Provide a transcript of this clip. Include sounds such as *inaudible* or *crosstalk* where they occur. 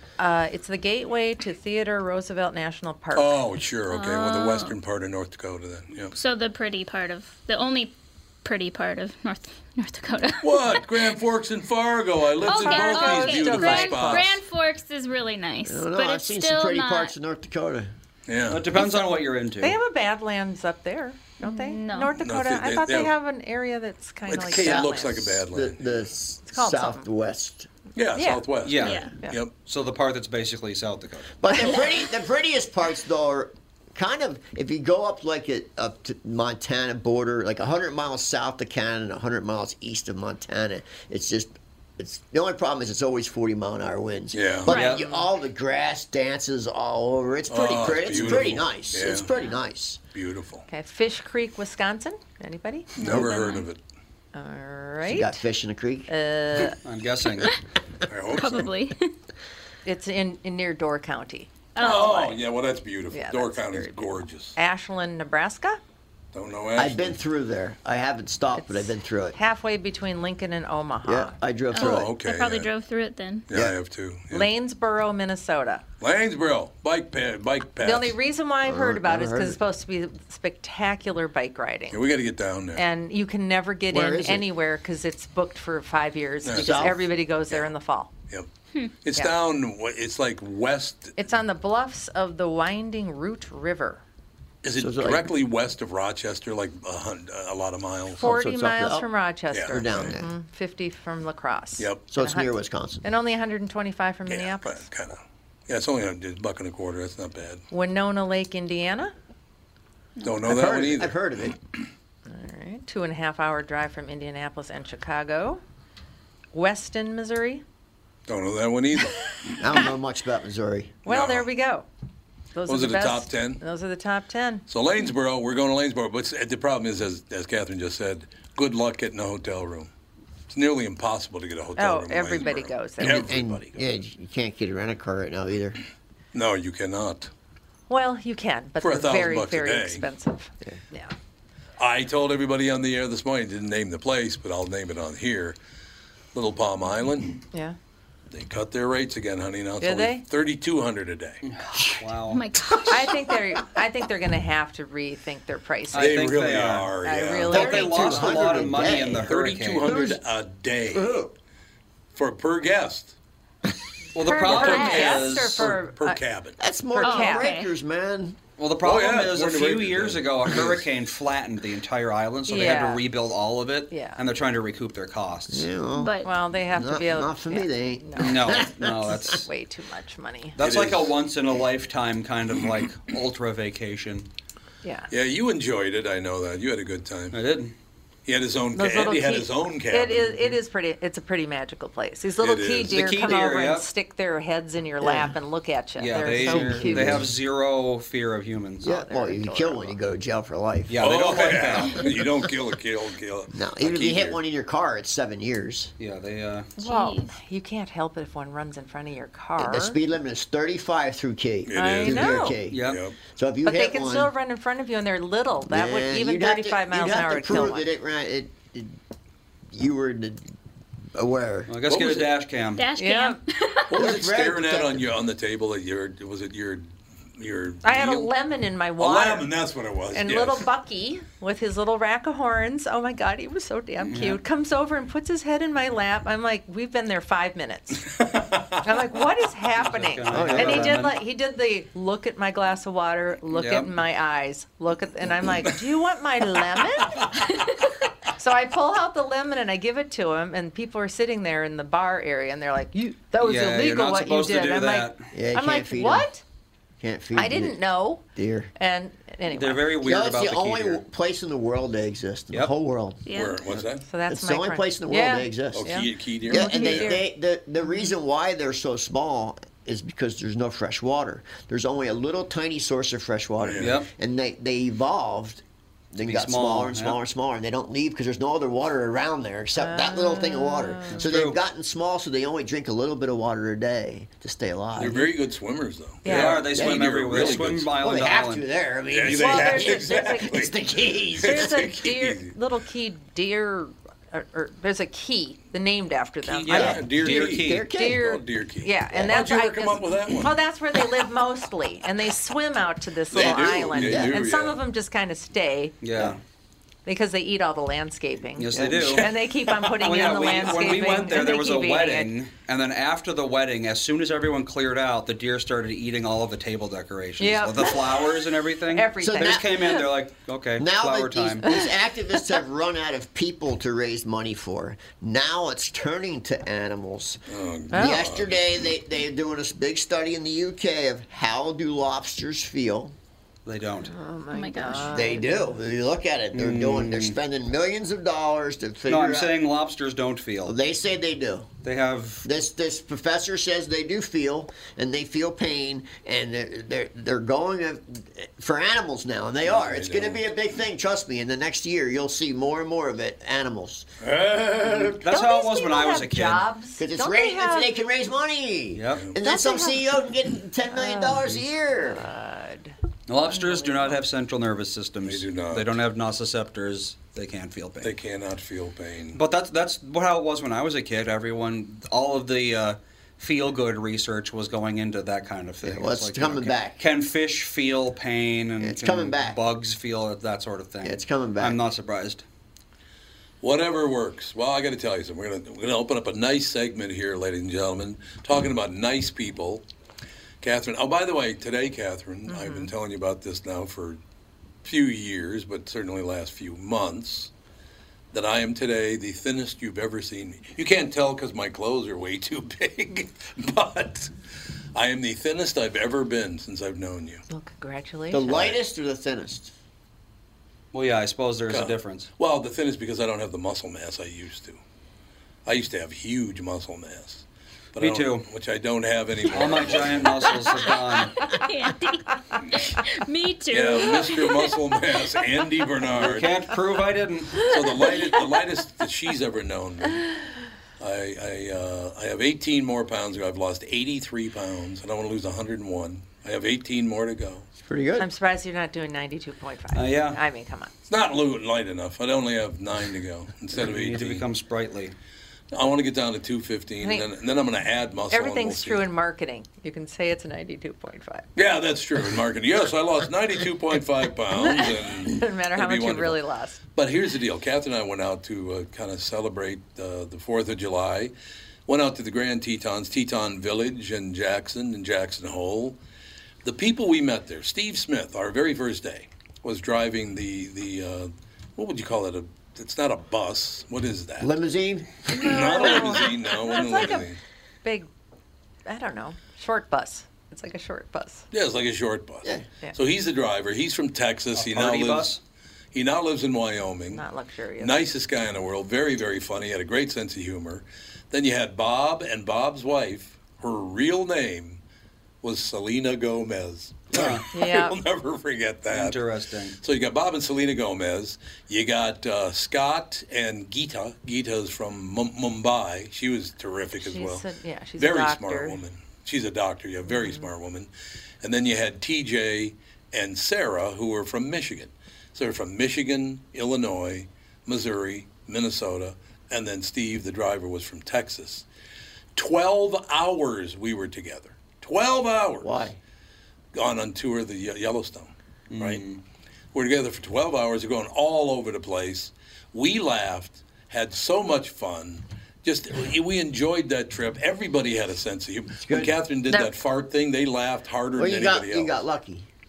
Uh, it's the gateway to Theodore Roosevelt National Park. Oh, sure. Okay. Well, the western part of North Dakota then. Yep. So the pretty part of the only pretty part of North North Dakota. *laughs* What? Grand Forks and Fargo. I lived in Okay, both okay. these beautiful Grand, spots. Grand Forks is really nice, I don't know. but I've it's seen still some pretty not. parts of North Dakota. yeah. It depends on what you're into. They have a Badlands up there, don't they? No. North Dakota. they- I thought they they, have- have an area that's kind of It's, like it looks Badlands. like a bad The, land. the called something. southwest. Yeah, Yeah. Southwest. yeah. Yeah. Yep. So the part that's basically South Dakota. But the pretty, the prettiest parts though are kind of if you go up like it up to Montana border, like hundred miles south of Canada and hundred miles east of Montana, it's just. It's the only problem is it's always forty mile an hour winds. Yeah. but Right. you, all the grass dances all over. It's pretty Oh, it's pretty. It's, pretty beautiful. nice. Yeah. It's pretty nice. Beautiful. Okay, Fish Creek, Wisconsin. Anybody? Never heard of it. All You got right. fish in the creek. I'm *laughs* guessing. I hope so. *laughs* *laughs* Probably. It's in, in near Door County, Oh, yeah. Well, that's beautiful. Yeah, Door that's County's very gorgeous. Ashland, Nebraska, Don't know I've Ashland. been through there. I haven't stopped, but I've been through it. halfway between Lincoln and Omaha. Yeah, I drove through Oh, it. okay. I probably yeah. drove through it then. Yeah, I Yeah. have too. Yeah. Lanesboro, Minnesota. Lanesboro bike path. Bike path. The only reason why I've heard about it is never because it's heard supposed to be spectacular bike riding. yeah, we got to get down there. and you can never get Where in is it? anywhere because it's booked for five years because South? everybody goes there in the fall. Yep. Hmm. It's down down. w- It's like west. It's on the bluffs of the winding Root River. Is it So it's like- directly west of Rochester? Like a, hun- a lot of miles. so 40 it's up miles there. from Yeah. Rochester, We're down there. Mm-hmm. 50 from La Crosse. Yep. So it's And a near hun- Wisconsin. And only 125 from Yeah, Minneapolis. Hmm. kind of. Yeah, it's only a d- buck and a quarter. That's not bad. Winona Lake, Indiana. Don't know I've that heard one of it. either. I've heard of it. All right. Two and a half hour drive from Indianapolis and Chicago. Weston, Missouri. Don't know that one either. I don't know much about Missouri. Well, No. there we go. Those, Those are, are the the top best- 10? Those are the top 10. so Lanesboro, we're going to Lanesboro, but s- the problem is, as as Catherine just said, good luck getting a hotel room. It's nearly impossible to get a hotel Oh, room. in everybody Lanesboro. goes there. And- Everybody. goes. yeah, you can't get a rental car right now either. No, you cannot. Well, you can, but For a they're thousand very, bucks a very day. expensive. Yeah. I told everybody on the air this morning, didn't name the place, but I'll name it on here. Little Palm Island. Yeah. They cut their rates again, honey. Now it's Did only they? thirty-two hundred a day. Wow. Oh my *laughs* gosh. I think they're. I think they're going to have to rethink their pricing. I They think really they are. are. I yeah. really- But they lost a lot of money in the Thirty-two hurricane. hundred a day Ugh. for per guest, Well, the Per problem guest is or per, For- uh, per I- cabin. That's more Per than cap. breakers, man. Well, the problem Oh, yeah, is a we're in the few Rangers years game. *laughs* ago, a hurricane flattened the entire island, so they had Yeah. to rebuild all of it. Yeah. And they're trying to recoup their costs. You know, But Well, they have to not, be able. not for me. They ain't. *laughs* No, no, that's Way too much money. that's It like is. a once in a lifetime kind of like *clears throat* ultra vacation. Yeah. Yeah, you enjoyed it. I know that you had a good time. I did. He had his own. Those Ca- little he had key- his own cabin. It is. It is pretty. It's a pretty magical place. These little It key is. The deer key come deer, over yep. and stick their heads in your lap and look at you. Yeah, they're they so cute. they have zero fear of humans. Yeah, well, you can kill one, you go to jail for life. Yeah, they Oh, don't like yeah. that. you don't kill a kill, kill it. No, even if you hit one in your car, it's seven years. Yeah, they uh, Well, Jeez. Oh, you can't help it if one runs in front of your car. The speed limit is 35 through Key. It I is. Through Deer know. Key. Yeah. Yep. So if you but hit they can one, still run in front of you, and they're little. That yeah, would even you'd have to- 35 miles you'd an have hour to would kill prove one. That it ran, it, it, you were the, aware. I guess What get was a it? dash cam. dash Yeah. cam. What was it It's red staring at on protected. your on the table? At your was it your your? I had a deal? lemon in my A water. lemon. That's what it was. And yes. little Bucky with his little rack of horns. Oh my God, he was so damn cute. Comes over and puts his head in my lap. I'm like, we've been there five *laughs* minutes. I'm like, what is happening? Oh, yeah. and he did like he did the look at my glass of water, look Yep. at my eyes, look at, and I'm like, do you want my lemon? so I pull out the lemon and I give it to him, and people are sitting there in the bar area, and they're like, you that was Yeah, you're illegal not what you supposed to did. do I'm that. like, Yeah, you I'm can't like, feed 'em. what? Can't feed I didn't know. Deer. And anyway, They're very You weird know, it's about the, the, key only deer. place in the world they exist. In The Yep. whole world. Yeah. Where, what's that? so that's it's my the only crunch. place in the world yeah. they exist. Oh, Yeah. key, key deer. Yeah, and they, Yeah. they, the, the reason why they're so small is because there's no fresh water. There's only a little tiny source of fresh water. Yeah. Yep. And they, they evolved, then Be got small, smaller and yeah. smaller and smaller, and they don't leave because there's no other water around there except that little thing of water. Ah. So True. they've gotten small, so they only drink a little bit of water a day to stay They're alive. very good swimmers, though. Yeah. They are. They Yeah, swim they're everywhere. really they swim good. by island well, they to have island. to there. I mean, Yeah, it's, they Well, have there's, to. there's, there's a, *laughs* it's the keys. there's *laughs* a Key. deer, little key deer, or, or there's a key the named after them. Key, I- Yeah, deer, Deer key. key. Deer key. Deer, Oh, deer key. Yeah, and How'd that's you I ever come guess- up with that one? Oh, that's where they live mostly, and they swim out to this They little do, island, they do, and some yeah. of them just kind of stay Yeah. because they eat all the landscaping. Yes, they do. *laughs* And they *laughs* keep on putting Well, in yeah, the we, when landscaping. we went there, and they there was keep a eating it. wedding, and then after the wedding, as soon as everyone cleared out, the deer started eating all of the table decorations, Yep. the flowers and *laughs* everything. Everything. They just came in. They're like, okay, Now flower that these, time. *laughs* these activists have run out of people to raise money for, now it's turning to animals. Oh. Oh, Yesterday, they, they're doing this big study in the UK of how do lobsters feel. They don't. Oh my *laughs* gosh. They do. You look at it. They're doing. They're spending millions of dollars to figure Mm. No, I'm out. saying lobsters don't feel. they say they do. They have. This this professor says they do feel and they feel pain and they're they're, they're going uh, for animals now and they are. It's going to be a big thing. Trust me. In the next year, you'll see more and more of it. Animals. That's Don't how it these was when people I was have a kid. Jobs? Because it's Don't ra- they they, have- they can raise money. Yep. And then some CEO can get ten million dollars a year. Uh, Lobsters do not have central nervous systems. They do not. They don't have nociceptors. They can't feel pain. They cannot feel pain. But that's that's what- how it was when I was a kid. Everyone, all of the uh, feel good research was going into that kind of thing. well, it's you know, coming can- back. Can fish feel pain? And It's can coming back. Bugs feel it, that sort of thing. Yeah, it's coming back. I'm not surprised. Whatever works. Well, I got to tell you something. We're going to we're gonna open up a nice segment here, ladies and gentlemen, talking about nice people. Catherine, oh, by the way, today, Catherine, I've been telling you about this now for a few years, but certainly last few months, that I am today the thinnest you've ever seen me. You can't tell because my clothes are way *laughs* too big, but I am the thinnest I've ever been since I've known you. Well, The congratulations. lightest or the thinnest? Well, yeah, I suppose there's God. a difference. Well, the thing is because I don't have the muscle mass I used to. I used to have huge muscle mass. But I Me don't- too. Which I don't have anymore. All my giant muscles have gone. Andy. *laughs* Me too. *laughs* yeah, Mr. Muscle Mass, Andy Bernard. Can't prove I didn't. So the lightest, the lightest that she's ever known. Me. I I, uh, I have 18 more pounds to go. I've lost 83 pounds, and I want to lose 101. I have 18 more to go. It's pretty good. I'm surprised you're not doing 92.5. Uh, yeah. I mean, come on. It's not lo- light enough. I only have nine to go instead of You need to 18. become sprightly. I want to get down to 215, and I then, think- and then I'm going to add muscle. and Everything's true we'll see. in marketing. You can say it's *laughs* 92.5. Yeah, that's true in marketing. Yes, I lost 92.5 pounds. *laughs* And Doesn't matter it'll how be much you wonderful. really lost. But here's the deal. Kath and I went out to uh, kind of celebrate uh, the 4th of July. Went out to the Grand Tetons, Teton Village and Jackson and Jackson Hole. The people we met there, Steve Smith, our very first day, was driving the, the uh, what would you call it? A, it's not a bus. What is that? Limousine? not a limousine, no. it wasn't It's a like a limousine. big, I don't know, short bus. It's like a short bus. Yeah, it's like a short bus. Yeah. So he's the driver. He's from Texas. he now party lives. bus? He now lives in Wyoming. Not luxurious. Nicest guy in the world. Very, very funny. Had a great sense of humor. Then you had Bob and Bob's wife. Her real name was Selena Gomez. *laughs* Yeah. I'll never forget that. Interesting. So you got Bob and Selena Gomez. You got uh, Scott and Geeta. Geeta's from M- Mumbai. She was terrific as She's well. a- yeah, she's a very doctor. Mm-hmm. smart woman. She's a doctor. Yeah, very smart woman. And then you had T.J. and Sarah, who were from Michigan. So they're from Michigan, Illinois, Missouri, Minnesota, and then Steve, the driver, was from Texas. Twelve hours we were together. Twelve hours Why? gone on tour of the Ye- Yellowstone, Mm. right? We're together for 12 hours. We're going all over the place. We laughed, had so much fun. Just we enjoyed that trip. Everybody had a sense of humor. When Catherine did That- that fart thing, they laughed harder Well, than you got anybody you else. got lucky.